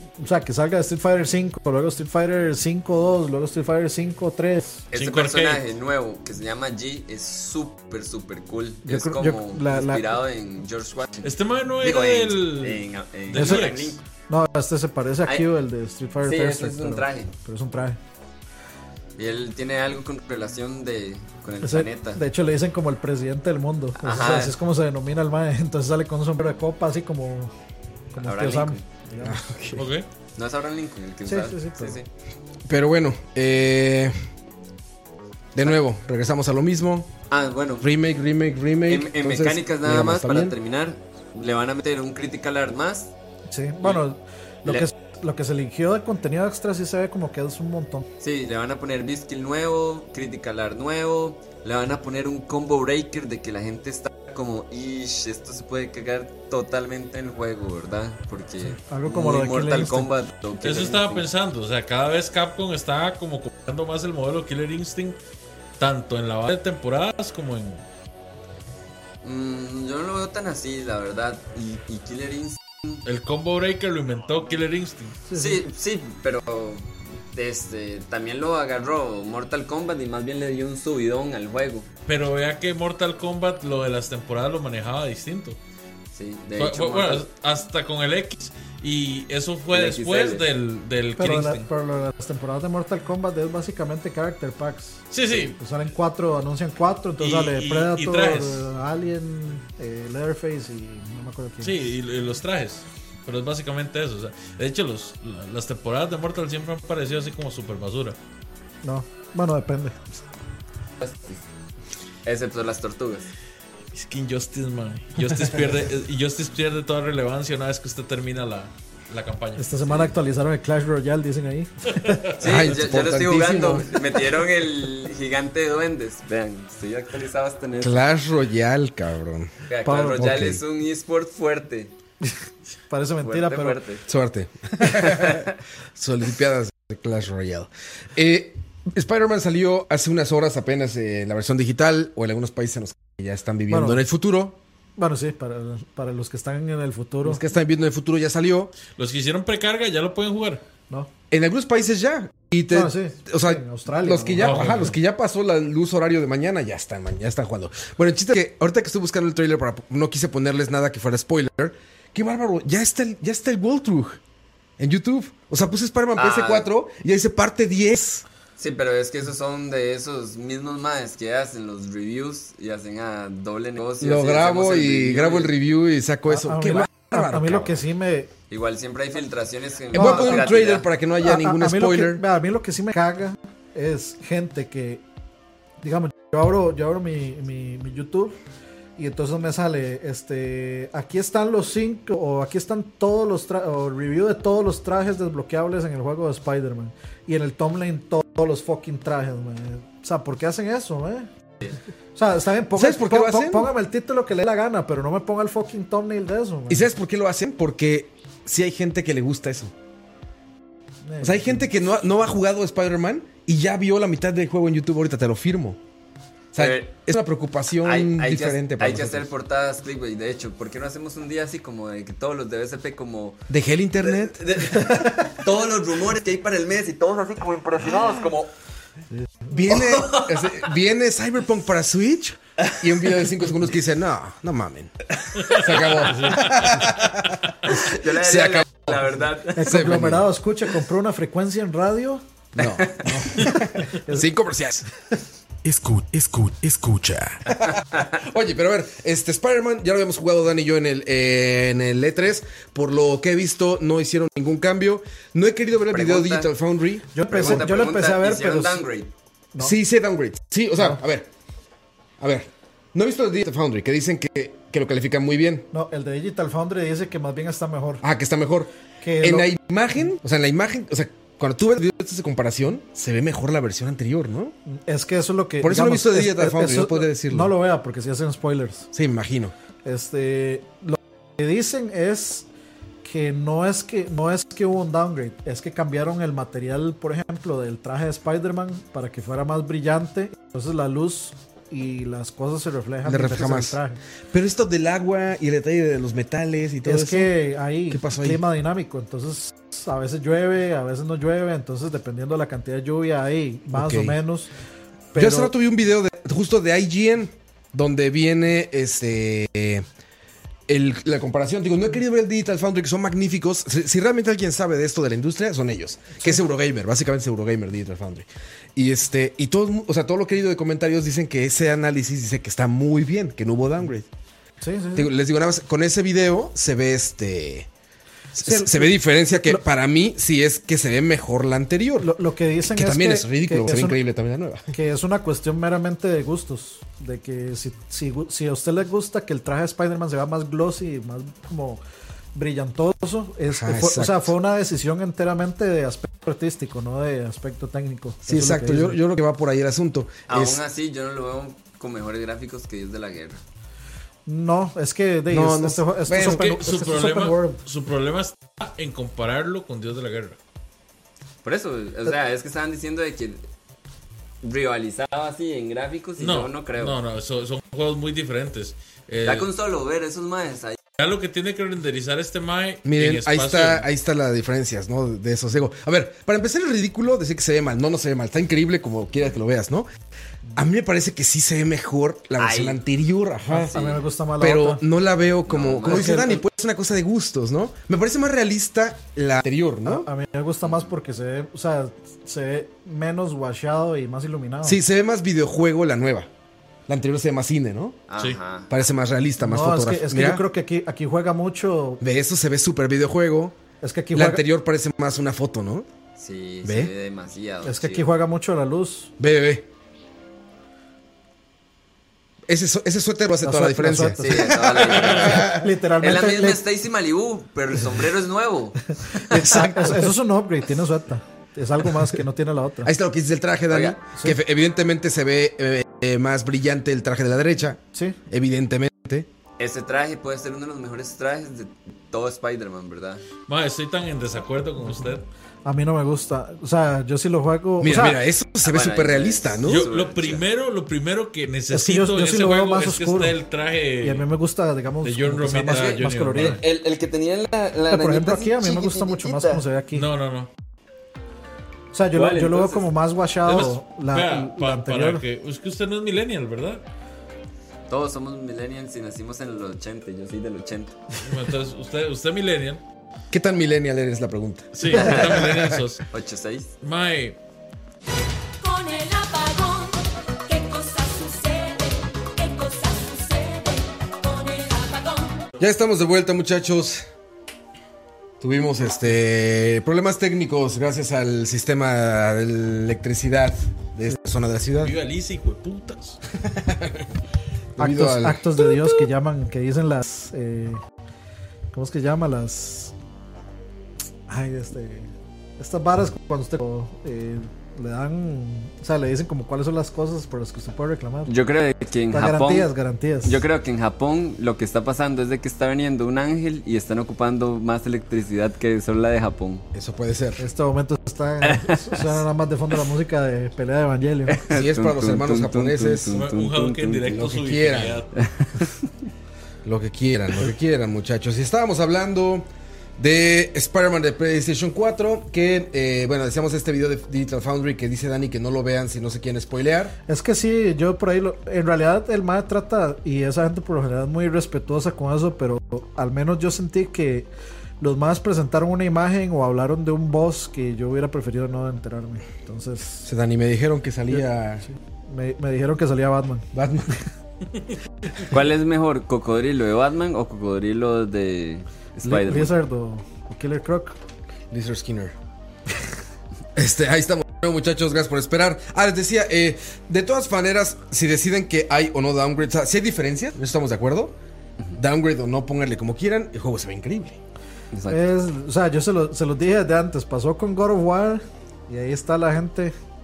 O sea, que salga Street Fighter 5, luego Street Fighter 5 2, luego Street Fighter 5 3. Este Cinco arcades. personaje nuevo que se llama G es súper, súper cool. Yo es creo- como yo- la- la- inspirado en George Washington. Este man no Digo, era en, del. en- en- del en Rex. Link. No, este se parece a Ay, Q, el de Street Fighter sí, 3. ese es un pero- traje. Pero es un traje. Y él tiene algo con relación de, con el Ese- planeta. de hecho, le dicen como el presidente del mundo. O sea, Ajá. así es como se denomina el MAE. Entonces sale con un sombrero de copa, así como. Como Abraham tío Sam. Lincoln. digamos. Ok. ¿No es Abraham Lincoln el que Sí, usaba? sí, sí, pero- Pero bueno, eh, de nuevo, regresamos a lo mismo. Ah, bueno. Remake, remake, remake. En, en Entonces, mecánicas nada Mega Man más está para bien. terminar. Le van a meter un Critical Art más. Sí, bueno, lo Le- que, lo que se eligió de contenido extra sí se ve como que es un montón. Sí, le van a poner Biskill nuevo, Critical Art nuevo, le van a poner un combo breaker de que la gente está como, ish, esto se puede cagar totalmente en el juego, ¿verdad? Porque algo como lo muy de Killer Mortal Instinct. Kombat. o Killer Eso estaba Instinct. pensando, o sea, cada vez Capcom está como copiando más el modelo Killer Instinct, tanto en la base de temporadas como en... Mm, yo no lo veo tan así, la verdad. Y, y Killer Instinct. El combo breaker lo inventó Killer Instinct. Sí, sí, pero este, también lo agarró Mortal Kombat y más bien le dio un subidón al juego. Pero vea que Mortal Kombat lo de las temporadas lo manejaba distinto. Sí, de Bu- hecho, bu- Mortal- bueno, hasta con el X. Y eso fue El después XL. del, del Killer Pero, la- Instinct. pero lo de las temporadas de Mortal Kombat es básicamente character packs. Sí, sí. Pues salen cuatro, anuncian cuatro, entonces Y- sale y- y Predator, trajes. Alien, eh, Leatherface y no me acuerdo quién. Sí, y, y los trajes. Pero es básicamente eso. o sea, de hecho, los, la- las temporadas de Mortal siempre han parecido así como super basura. No, bueno, depende. excepto las tortugas. Es que Injustice, man. Justice pierde, eh, Injustice pierde toda relevancia una vez que usted termina la, la campaña. Esta semana actualizaron el Clash Royale, dicen ahí. Sí, Ay, yo, es yo lo estoy importantísimo. jugando. Metieron el gigante de duendes. Vean, estoy actualizado hasta en eso. Clash Royale, cabrón. Vea, Clash Pablo, Royale ok. es un eSport fuerte. Parece mentira, fuerte, pero fuerte. Suerte. Solimpiadas de Clash Royale. Eh, Spider-Man salió hace unas horas apenas eh, en la versión digital o en algunos países en los que ya están viviendo Bueno. en el futuro. bueno, sí, para, para los que están en el futuro, Los que están viviendo en el futuro ya salió. Los que hicieron precarga ya lo pueden jugar. ¿no? En algunos países ya. Y te, Bueno, Ah, sí, o sea, en Australia, los que ¿no? ya, No, ajá, no. los que ya pasó la luz horario de mañana ya están, man, ya están jugando. Bueno, el chiste es que ahorita que estoy buscando el trailer para no quise ponerles nada que fuera spoiler. Qué bárbaro, ya está el, ya está el World Truth en YouTube. O sea, puse Spider-Man Ah. PS4 y ahí se parte 10. Sí, pero es que esos son de esos mismos maes que hacen los reviews y hacen a doble negocio. Lo así grabo hacemos el y review grabo el review y saco eso. A- a pues, Qué mí- bárbaro, a mí lo que cabrón. sí me, Igual siempre hay filtraciones que... Eh, Voy a poner un Piratería. trailer para que no haya ningún mí lo que- spoiler. a mí lo que sí me caga es gente que, digamos, yo abro, yo abro mi, mi- mi YouTube y entonces me sale, este, aquí están los cinco, o aquí están todos los, tra- o review de todos los trajes desbloqueables en el juego de Spider-Man. Y en el Tomlin to- todos los fucking trajes, man. O sea, ¿por qué hacen eso, eh? O sea, está bien, ponga- ¿Sabes por qué pon- lo pon- hacen? póngame el título que le dé la gana, pero no me ponga el fucking thumbnail de eso, man. ¿Y sabes por qué lo hacen? Porque sí hay gente que le gusta eso. Eh, O sea, hay gente que no, ha- no ha jugado Spider-Man y ya vio la mitad del juego en YouTube. Ahorita te lo firmo. O sea, Eh, es una preocupación Hay, hay diferente que, hay que nosotros. hacer portadas clickbait, de hecho, ¿por qué no hacemos un día así como de que todos los de BSP como Dejé el internet. de- todos los rumores que hay para el mes y todos así como impresionados como Viene, Oh. ese- viene Cyberpunk para Switch y un video de 5 segundos que dice: No, no mamen. Se acabó. yo le Se daría la, la verdad. El Sí, conglomerado escucha, compró una frecuencia en radio. No, no. Sin comerciales. Escu escu escucha. Oye, pero a ver, este Spider-Man ya lo habíamos jugado Dan y yo en el, eh, en el E3. Por lo que he visto, no hicieron ningún cambio. No he querido ver el video Pregunta. Digital Foundry. Yo, empecé- Pregunta, yo lo pregunta, empecé a ver, ¿hicieron pero sí- downgrade? No. Sí, hice downgrade. Sí, o sea, a ver. A ver. No he visto el Digital Foundry, que dicen que, que lo califican muy bien. no, el de Digital Foundry dice que más bien está mejor. Ah, que está mejor. Que en lo- la imagen, o sea, en la imagen, o sea, cuando tú ves videos de comparación, se ve mejor la versión anterior, ¿no? Es que eso es lo que. Por eso no he visto es- Digital es- Foundry, eso- no podría decirlo. No lo vea porque si hacen spoilers. Sí, me imagino. Este, lo que dicen es que no es que no es que hubo un downgrade, es que cambiaron el material, por ejemplo, del traje de Spider-Man para que fuera más brillante. Entonces la luz y las cosas se reflejan. Le refleja en el más. traje. Pero esto del agua y el detalle de los metales y todo es eso. que ahí ¿Qué pasó ahí? clima dinámico, entonces a veces llueve, a veces no llueve, entonces dependiendo de la cantidad de lluvia ahí, más Ok. o menos. Yo Pero hace rato vi un video de, justo de IGN donde viene este el- la comparación. Digo, no he querido ver el Digital Foundry, que son magníficos. Si, si realmente alguien sabe de esto de la industria, son ellos. Que es Eurogamer, básicamente es Eurogamer Digital Foundry. Y este, y todo, el mu- o sea, todo lo que he leído de comentarios dicen que ese análisis dice que está muy bien, que no hubo downgrade. sí, sí, sí. Digo, les digo nada más, con ese video se ve este. Sí, Se, el- se ve diferencia que para mí sí es que se ve mejor la anterior. Lo, lo que dicen que es también que, es ridículo, que se ve es un- increíble también la nueva. que es una cuestión meramente de gustos, de que si, si, gu- si a usted le gusta que el traje de Spider-Man se vea más glossy, más como brillantoso, es- Ajá, fue- o sea, exacto. fue una decisión enteramente de aspecto artístico, no de aspecto técnico. Sí, Eso es lo que exacto. Yo, dicen. yo creo que va por ahí el asunto. Aún Es- así yo no lo veo con mejores gráficos que Dios de la Guerra. No, es que de, No, es- no. este jue- esto es Bueno, Es que open- su, esto es open problema, world. su problema está en compararlo con Dios de la Guerra. Por eso, o sea, es que estaban diciendo de que rivalizaba así en gráficos y No, yo no creo. No, no, so- son, juegos muy diferentes. Eh, Ya con solo ver esos maes ahí ya lo que tiene que renderizar este Mae. Miren, en ahí espacio- está, ahí está las diferencias, ¿no? De esos. Digo, a ver, para empezar el ridículo, decir que se ve mal. No, no se ve mal. Está increíble como quiera que lo veas, ¿no? A mí me parece que sí se ve mejor la versión Ay. anterior, ajá. A mí me gusta más Ah, la Ah, Pero otra. no la veo como, No, como es dice que- Dani, pues es una cosa de gustos, ¿no? Me parece más realista la anterior, ¿no? A mí me gusta más porque se ve, o sea, se ve menos washado y más iluminado. Sí, se ve más videojuego la nueva. La anterior se ve más cine, ¿no? Sí. Ajá. Parece más realista, más no, es fotográfico. que, es que Mira, yo creo que aquí, aquí juega mucho. de eso se ve súper videojuego. Es que aquí La juega, anterior parece más una foto, ¿no? Sí, ¿Ve? se ve demasiado. es que aquí chido. juega mucho la luz. Ve, ve, ve. Ese, su- ese suéter va a hacer La toda la suéter, la diferencia. suéter. Sí, toda la diferencia. Es la Literalmente. misma le- Stacy Malibu, pero el sombrero es nuevo. Exacto. Eso, eso es un upgrade, tiene suelta. Es algo más que no tiene la otra. Ahí está lo que dice el traje, Dani. Oiga, sí. Que fe- evidentemente se ve eh, eh, más brillante el traje de la derecha. Sí. Evidentemente. Ese traje puede ser uno de los mejores trajes de todo Spider-Man, ¿verdad? Ma, estoy tan en desacuerdo con usted. A mí no me gusta. O sea, yo sí lo juego. o Mira, sea, mira, eso Ah, se ve bueno, súper es- realista, ¿no? Yo, Súper lo chido. primero, lo primero que necesito yo en sí ese lo veo juego más es que oscuro. esté el eh, traje. Y a mí me gusta, digamos, De John como que sea Romita más, más Jr., colorido. ¿verdad? El, el que tenía la, la O sea, por arañita ejemplo, así aquí a mí me gusta mucho más como se ve aquí. No, no, no. O sea, yo, lo- ¿Cuál, yo lo veo entonces? como más Además, guachado Ah, oh, la, vea, la pa- para anterior. que, es que usted no es millennial, ¿verdad? Todos somos millennials y nacimos en el 80, yo soy del 80. Bueno, Entonces, usted, usted millennial. ¿Qué tan millennial eres la pregunta? Sí, usted millennial sos. 86. Mae, Con el apagón, ¿qué cosa sucede? ¿Qué cosa sucede con el apagón? Ya estamos de vuelta, muchachos. Tuvimos este problemas técnicos gracias al sistema de electricidad de esta zona de la ciudad. viva Lizzie, hijo de putas. Debido Actos, al- actos de Dios que llaman, que dicen las. eh, ¿Cómo es que llama? Las. Ay, este. Estas varas cuando usted eh, le dan. O sea, le dicen como cuáles son las cosas por las que usted puede reclamar. Yo creo que en Las Japón. garantías, garantías. Yo creo que en Japón lo que está pasando es de que está viniendo un ángel y están ocupando más electricidad que solo la de Japón. Eso puede ser. En este momento está. suena nada más de fondo la música de Pelea de Evangelio. Si es para los Tum, hermanos tum, tum, japoneses, tum, Un tum, tum, hawk en tum, directo lo que su quiera. dignidad. lo que quieran, lo que quieran, muchachos. Y estábamos hablando de Spider-Man de PlayStation 4, que, eh, bueno, decíamos este video de Digital Foundry que dice Dani que no lo vean si no se quieren spoilear. Es que sí, yo por ahí, lo- en realidad el MAE trata, y esa gente por lo general es muy respetuosa con eso, pero al menos yo sentí que los MAES presentaron una imagen o hablaron de un boss que yo hubiera preferido no enterarme. Entonces Dice Dani, me dijeron que salía me, me dijeron que salía Batman. Batman. ¿Cuál es mejor, cocodrilo de Batman o cocodrilo de Li- Spider-Man? Lizard o, o Killer Croc. Lizard Skinner. Este, ahí estamos, Bueno, muchachos, gracias por esperar. Ah, les decía, eh, de todas maneras, si deciden que hay o no downgrade, o sea, si hay diferencias, ¿no estamos de acuerdo? Downgrade o no, pónganle como quieran, el juego se ve increíble. Exacto. Es, o sea, yo se, lo, se los dije desde antes, pasó con God of War y ahí está la gente